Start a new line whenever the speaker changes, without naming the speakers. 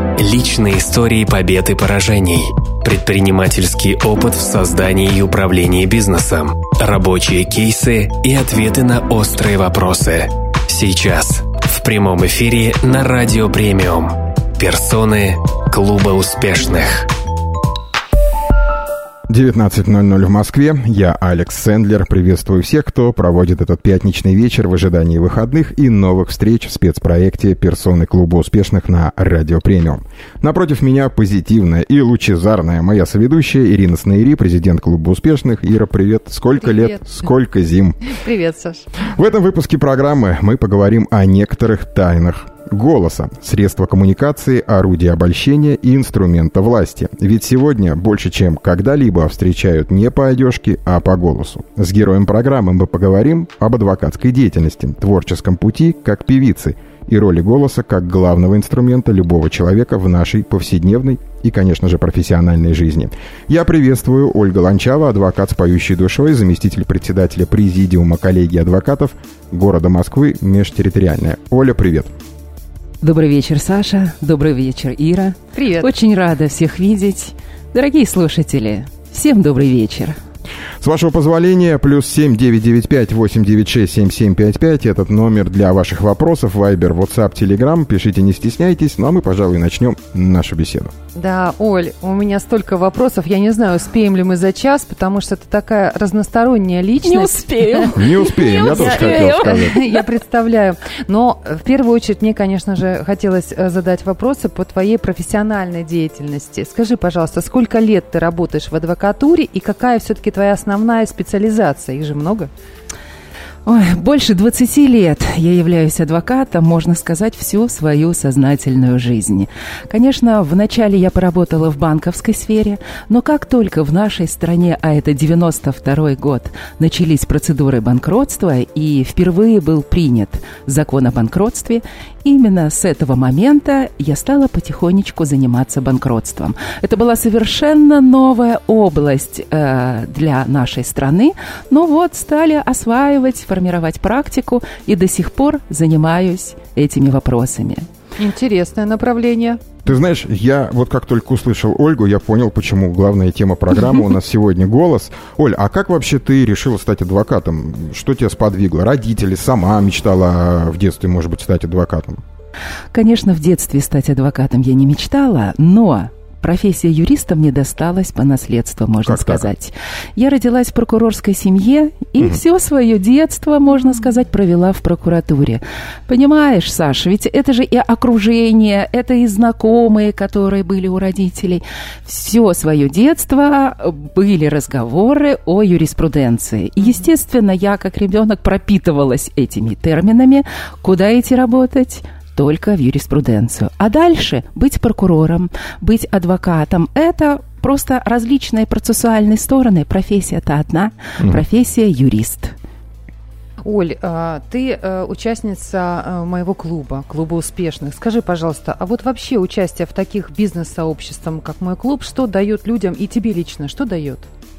Личные истории побед и поражений. Предпринимательский опыт в создании и управлении бизнесом. Рабочие кейсы и ответы на острые вопросы. Сейчас. В прямом эфире на Радио Премиум. Персоны Клуба успешных.
19.00 в Москве. Я Алекс Сендлер. Приветствую всех, кто проводит этот пятничный вечер в ожидании выходных и новых встреч в спецпроекте «Персоны клуба успешных» на Радио Премиум. Напротив меня позитивная и лучезарная моя соведущая Ирина Снейри, президент клуба успешных. Ира, привет. Сколько
привет.
лет, сколько зим.
Привет, Саш.
В этом выпуске программы мы поговорим о некоторых тайнах голоса, средства коммуникации, орудия обольщения и инструмента власти. Ведь сегодня больше чем когда-либо встречают не по одежке, а по голосу. С героем программы мы поговорим об адвокатской деятельности, творческом пути как певицы и роли голоса как главного инструмента любого человека в нашей повседневной и, конечно же, профессиональной жизни. Я приветствую Ольга Ланчава, адвокат с поющей душой, заместитель председателя Президиума коллегии адвокатов города Москвы межтерриториальная. Оля, привет.
Добрый вечер, Саша. Добрый вечер, Ира.
Привет.
Очень рада всех видеть. Дорогие слушатели, всем добрый вечер.
С вашего позволения, плюс семь девять девять пять восемь девять шесть семь семь пять пять. Этот номер для ваших вопросов. Вайбер, WhatsApp, Telegram. Пишите, не стесняйтесь. Ну а мы, пожалуй, начнем нашу беседу.
Да, Оль, у меня столько вопросов. Я не знаю, успеем ли мы за час, потому что ты такая разносторонняя личность.
Не успеем.
Не успеем, я тоже хотел сказать.
Я представляю. Но в первую очередь мне, конечно же, хотелось э, задать вопросы по твоей профессиональной деятельности. Скажи, пожалуйста, сколько лет ты работаешь в адвокатуре и какая все-таки твоя основная специализация? Их же много.
Ой, больше 20 лет я являюсь адвокатом, можно сказать, всю свою сознательную жизнь. Конечно, вначале я поработала в банковской сфере, но как только в нашей стране, а это 92 год, начались процедуры банкротства и впервые был принят закон о банкротстве, именно с этого момента я стала потихонечку заниматься банкротством. Это была совершенно новая область э, для нашей страны, но вот стали осваивать, формировать практику и до сих пор занимаюсь этими вопросами.
Интересное направление.
Ты знаешь, я вот как только услышал Ольгу, я понял, почему главная тема программы у нас сегодня голос. Оль, а как вообще ты решила стать адвокатом? Что тебя сподвигло? Родители, сама мечтала в детстве, может быть, стать адвокатом?
Конечно, в детстве стать адвокатом я не мечтала, но профессия юриста мне досталась по наследству, можно
Как так?
сказать. Я родилась в прокурорской семье и
Мгм.
все свое детство, можно сказать, провела в прокуратуре. Понимаешь, Саша, ведь это же и окружение, это и знакомые, которые были у родителей. Все свое детство были разговоры о юриспруденции. И, естественно, я как ребенок пропитывалась этими терминами. Куда идти работать? Только в юриспруденцию. А дальше быть прокурором, быть адвокатом – это просто различные процессуальные стороны. Профессия-то одна,
Мгм.
профессия юрист.
Оль, а, ты э, участница э, моего клуба, клуба успешных. Скажи, пожалуйста, а вот вообще участие в таких бизнес-сообществах, как мой клуб, что дает людям и тебе лично, что дает?